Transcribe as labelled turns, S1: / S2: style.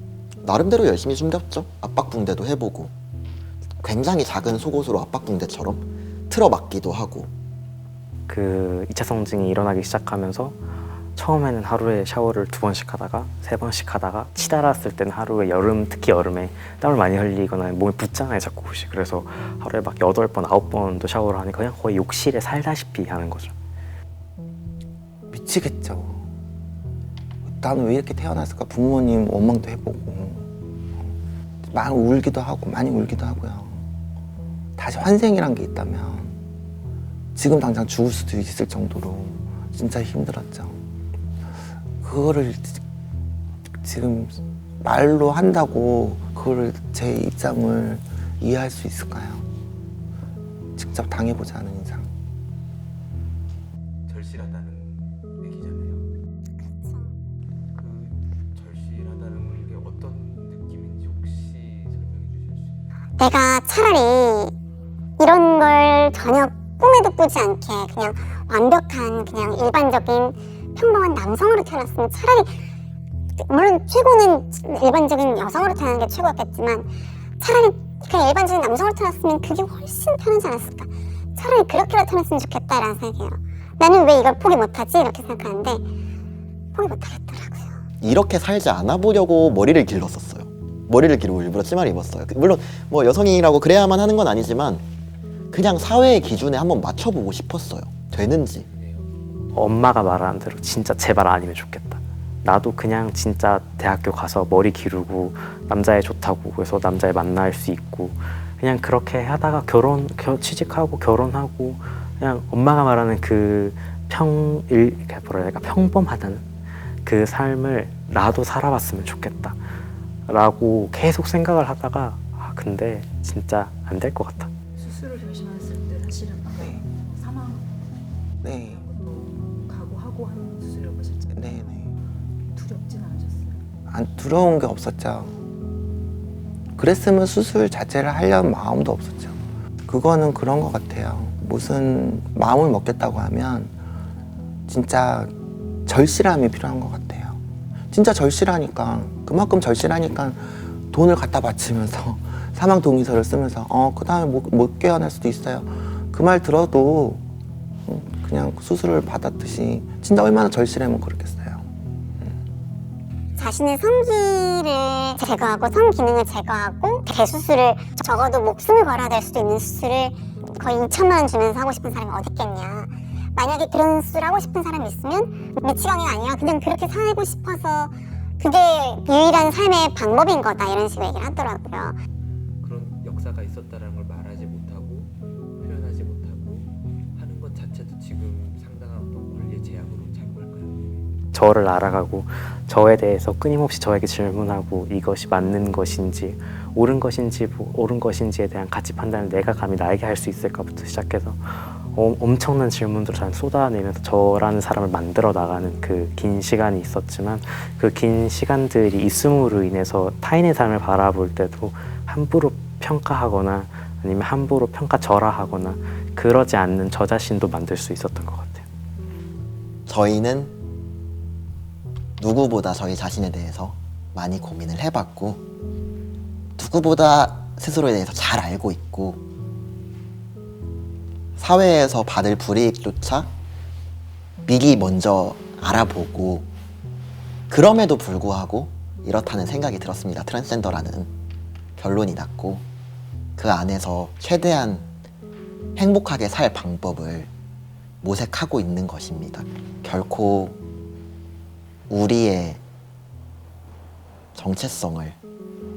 S1: 나름대로 열심히 숨겼죠. 압박붕대도 해보고. 굉장히 작은 속옷으로 압박붕대처럼 틀어막기도 하고.
S2: 그 2차 성징이 일어나기 시작하면서 처음에는 하루에 샤워를 두 번씩 하다가 세 번씩 하다가 치달았을 때는 하루에 여름 특히 여름에 땀을 많이 흘리거나 몸에 붙잖아요 자꾸 옷이 그래서 하루에 막 여덟 번 아홉 번도 샤워를 하니까 그냥 거의 욕실에 살다시피 하는 거죠
S3: 미치겠죠. 나는 왜 이렇게 태어났을까? 부모님 원망도 해보고 많이 울기도 하고 많이 울기도 하고요. 다시 환생이란 게 있다면 지금 당장 죽을 수도 있을 정도로 진짜 힘들었죠. 그거를 지- 지금 말로 한다고 그거를 제 입장을 이해할 수 있을까요? 직접 당해보지 않은 이상.
S4: 절실하다는 얘기잖아요. 그 절실하다는 게 어떤 느낌인지 혹시 설명해 주실 수 있나요?
S5: 내가 차라리 이런 걸 전혀 꿈에도 꾸지 않게 그냥 완벽한 그냥 일반적인 평범한 남성으로 태어났으면 차라리 물론 최고는 일반적인 여성으로 태어나는 게 최고였겠지만 차라리 그냥 일반적인 남성으로 태어났으면 그게 훨씬 편하지 않았을까 차라리 그렇게라도 태어났으면 좋겠다라는 생각이에요 나는 왜 이걸 포기 못하지 이렇게 생각하는데 포기 못하겠더라고요
S1: 이렇게 살지 않아 보려고 머리를 길렀었어요. 머리를 기르고 일부러 치마를 입었어요. 물론 뭐 여성이라고 그래야만 하는 건 아니지만 그냥 사회의 기준에 한번 맞춰보고 싶었어요. 되는지.
S2: 엄마가 말하는 대로 진짜 제발 아니면 좋겠다. 나도 그냥 진짜 대학교 가서 머리 기르고 남자애 좋다고 그래서 남자애 만날 수 있고 그냥 그렇게 하다가 결혼 겨, 취직하고 결혼하고 그냥 엄마가 말하는 그 평일 뭐라 해야 될까 평범하다는 그 삶을 나도 살아봤으면 좋겠다. 라고 계속 생각을 하다가 아 근데 진짜 안 될 것 같다.
S6: 하고 한 수술이라고 하셨잖아요.
S3: 네, 네.
S6: 두렵진 않으셨어요?
S3: 안 두려운 게 없었죠. 그랬으면 수술 자체를 하려는 마음도 없었죠. 그거는 그런 것 같아요. 무슨 마음을 먹겠다고 하면 진짜 절실함이 필요한 것 같아요. 진짜 절실하니까 그만큼 절실하니까 돈을 갖다 바치면서 사망 동의서를 쓰면서 어 그 다음에 못, 못 깨어날 수도 있어요. 그 말 들어도 음, 그냥 수술을 받았듯이 진짜 얼마나 절실하면 그렇겠어요.
S5: 자신의 성기를 제거하고 성 기능을 제거하고 대수술을 적어도 목숨을 걸어야 될 수도 있는 수술을 거의 2천만 원 주면서 하고 싶은 사람이 어디 있겠냐. 만약에 그런 수술 하고 싶은 사람이 있으면 미치광이가 아니라 그냥 그렇게 살고 싶어서 그게 유일한 삶의 방법인 거다 이런 식으로 얘기를 하더라고요.
S4: 그런 역사가 있었다는 걸 말하지 못하고 표현하지 못하고 자체도 지금 상당한 어떤 권리의 제약으로 작용할까요?
S2: 저를 알아가고 저에 대해서 끊임없이 저에게 질문하고 이것이 맞는 것인지 옳은 것인지 뭐- 옳은 것인지에 대한 가치 판단을 내가 감히 나에게 할 수 있을까부터 시작해서 어, 엄청난 질문들을 잘 쏟아내면서 저라는 사람을 만들어 나가는 그 긴 시간이 있었지만 그 긴 시간들이 있음으로 인해서 타인의 삶을 바라볼 때도 함부로 평가하거나 아니면 함부로 평가절하하거나 그러지 않는 저 자신도 만들 수 있었던 것 같아요.
S1: 저희는 누구보다 저희 자신에 대해서 많이 고민을 해봤고 누구보다 스스로에 대해서 잘 알고 있고 사회에서 받을 불이익조차 미리 먼저 알아보고 그럼에도 불구하고 이렇다는 생각이 들었습니다. 트랜스젠더라는 결론이 났고 그 안에서 최대한 행복하게 살 방법을 모색하고 있는 것입니다. 결코 우리의 정체성을